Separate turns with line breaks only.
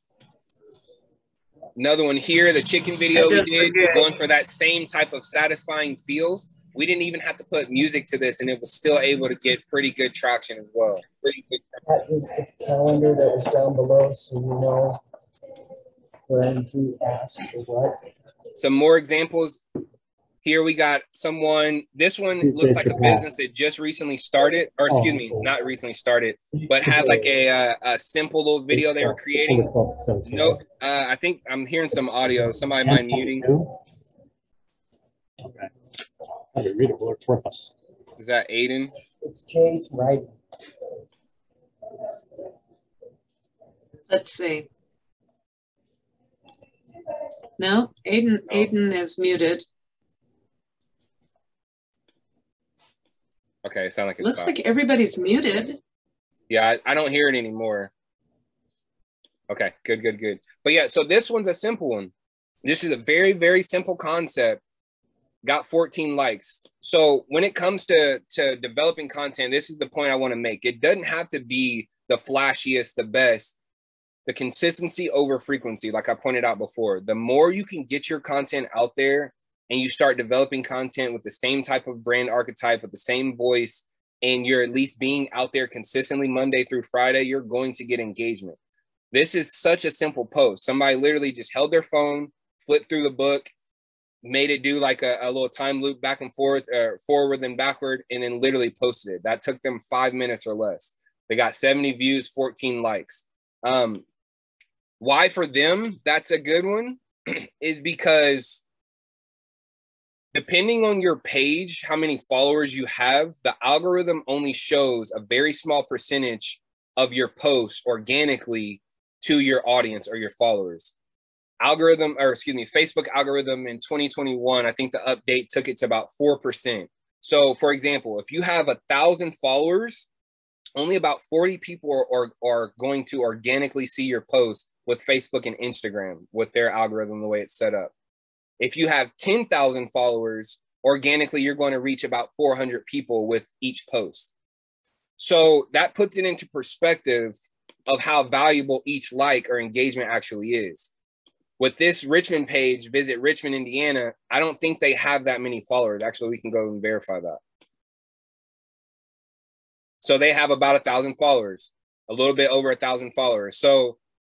Another one here, the chicken video we did, going for that same type of satisfying feel. We didn't even have to put music to this, and it was still able to get pretty good traction as well.
That is the calendar that was down below, so you know when to ask for what.
Some more examples. Here we got someone. This one looks like a business that just recently started, or excuse me, oh, not recently started, but had like a, a, a simple little video they were creating. No, uh, I think I'm hearing some audio. Somebody mind muting?
Okay. I read it. Well, it's worthless.
Is that Aiden?
It's Chase right?
Let's see. No, Aiden. Aiden is muted.
Okay, sound like
it looks like everybody's muted.
Yeah, I, I don't hear it anymore. Okay, good, good, good. But yeah, so this one's a simple one. This is a very, very simple concept. Got 14 likes. So when it comes to to developing content, this is the point I want to make. It doesn't have to be the flashiest, the best. The consistency over frequency, like I pointed out before. The more you can get your content out there and you start developing content with the same type of brand archetype, with the same voice, and you're at least being out there consistently Monday through Friday, you're going to get engagement. This is such a simple post. Somebody literally just held their phone, flipped through the book, made it do like a, a little time loop back and forth, or forward and backward, and then literally posted it. That took them five minutes or less. They got 70 views, 14 likes. Um, why for them that's a good one is because depending on your page, how many followers you have, the algorithm only shows a very small percentage of your posts organically to your audience or your followers. Algorithm, or excuse me, Facebook algorithm in 2021, I think the update took it to about 4%. So, for example, if you have a thousand followers, only about 40 people are, are, are going to organically see your post with Facebook and Instagram with their algorithm, the way it's set up. If you have 10,000 followers, organically, you're going to reach about 400 people with each post. So that puts it into perspective of how valuable each like or engagement actually is. With this Richmond page, visit Richmond, Indiana, I don't think they have that many followers. Actually, we can go and verify that. So they have about a thousand followers, a little bit over a thousand followers. So